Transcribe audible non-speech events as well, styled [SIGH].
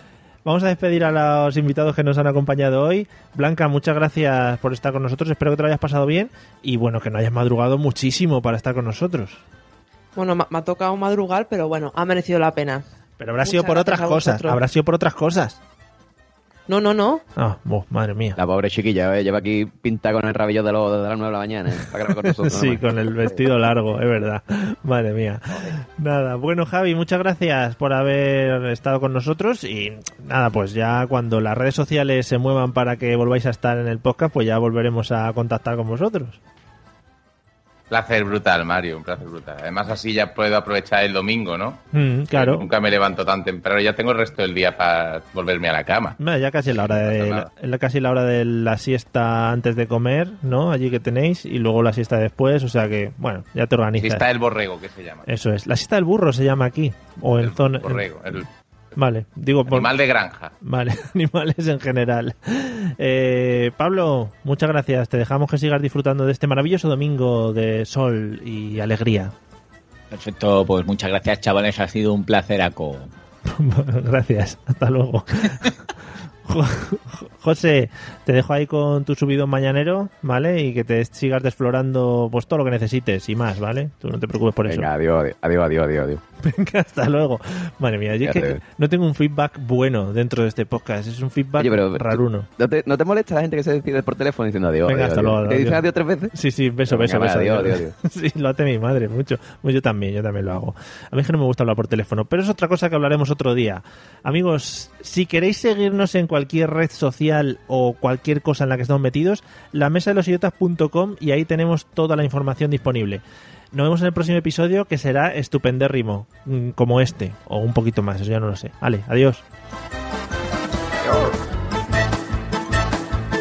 Vamos a despedir a los invitados que nos han acompañado hoy. Blanca, muchas gracias por estar con nosotros. Espero que te lo hayas pasado bien y bueno, que no hayas madrugado muchísimo para estar con nosotros. Bueno, me, me ha tocado madrugar, pero bueno, ha merecido la pena. Pero habrá sido por otras cosas. Habrá sido por otras cosas. No, no, no. Ah, buh, madre mía. La pobre chiquilla, eh, lleva aquí pinta con el rabillo de los desde las 9 de la mañana. eh, para grabar con [LAUGHS] nosotros, Sí, nada más. con el vestido largo, es verdad. Madre mía. Nada, bueno Javi, muchas gracias por haber estado con nosotros y nada, pues ya cuando las redes sociales se muevan para que volváis a estar en el podcast, pues ya volveremos a contactar con vosotros. Placer brutal, Mario, un placer brutal. Además, así ya puedo aprovechar el domingo, ¿no? Mm, claro. Nunca me levanto tan temprano, ya tengo el resto del día para volverme a la cama. Mira, ya casi la hora de No pasa la, la- casi la hora de la siesta antes de comer, ¿no? Allí que tenéis y luego la siesta después, o sea que bueno, ya te Si está organizas. el borrego, que se llama. Eso es. La siesta del burro se llama aquí o en zona en- Borrego, el Vale, digo por animal de granja. Vale, [LAUGHS] animales en general. Eh, Pablo, muchas gracias. Te dejamos que sigas disfrutando de este maravilloso domingo de sol y alegría. Perfecto, pues muchas gracias, chavales. Ha sido un placer, Aco. [LAUGHS] gracias, hasta [LAUGHS] luego. Jo- José, te dejo ahí con tu subido mañanero, ¿vale? Y que te sigas desflorando pues, todo lo que necesites y más, ¿vale? Tú no te preocupes por eso. [LAUGHS] Venga, adiós, adiós, adiós, adiós, adiós, adiós. Venga, hasta luego. Madre mía, yo es Ya que te- no tengo un feedback bueno dentro de este podcast. Es un feedback Oye, pero- raruno. ¿No te, ¿No te molesta la gente que se decide por teléfono diciendo adiós? Venga, adiós, hasta adiós? luego, ¿Que dices adiós. adiós tres veces? Sí, sí, beso, beso, Venga, beso. va, adiós, beso. adiós, [LAUGHS] Sí, lo hace mi madre, mucho. Pues Yo también, yo también lo hago. A mí es que no me gusta hablar por teléfono, pero es otra cosa que hablaremos otro día. Amigos, si queréis seguirnos en cualquier red social o cualquier cosa en la que estamos metidos, la mesa de los idiotas.com y ahí tenemos toda la información disponible. Nos vemos en el próximo episodio que será estupendérrimo, mm, como este, o un poquito más, eso ya no lo sé. Vale, adiós.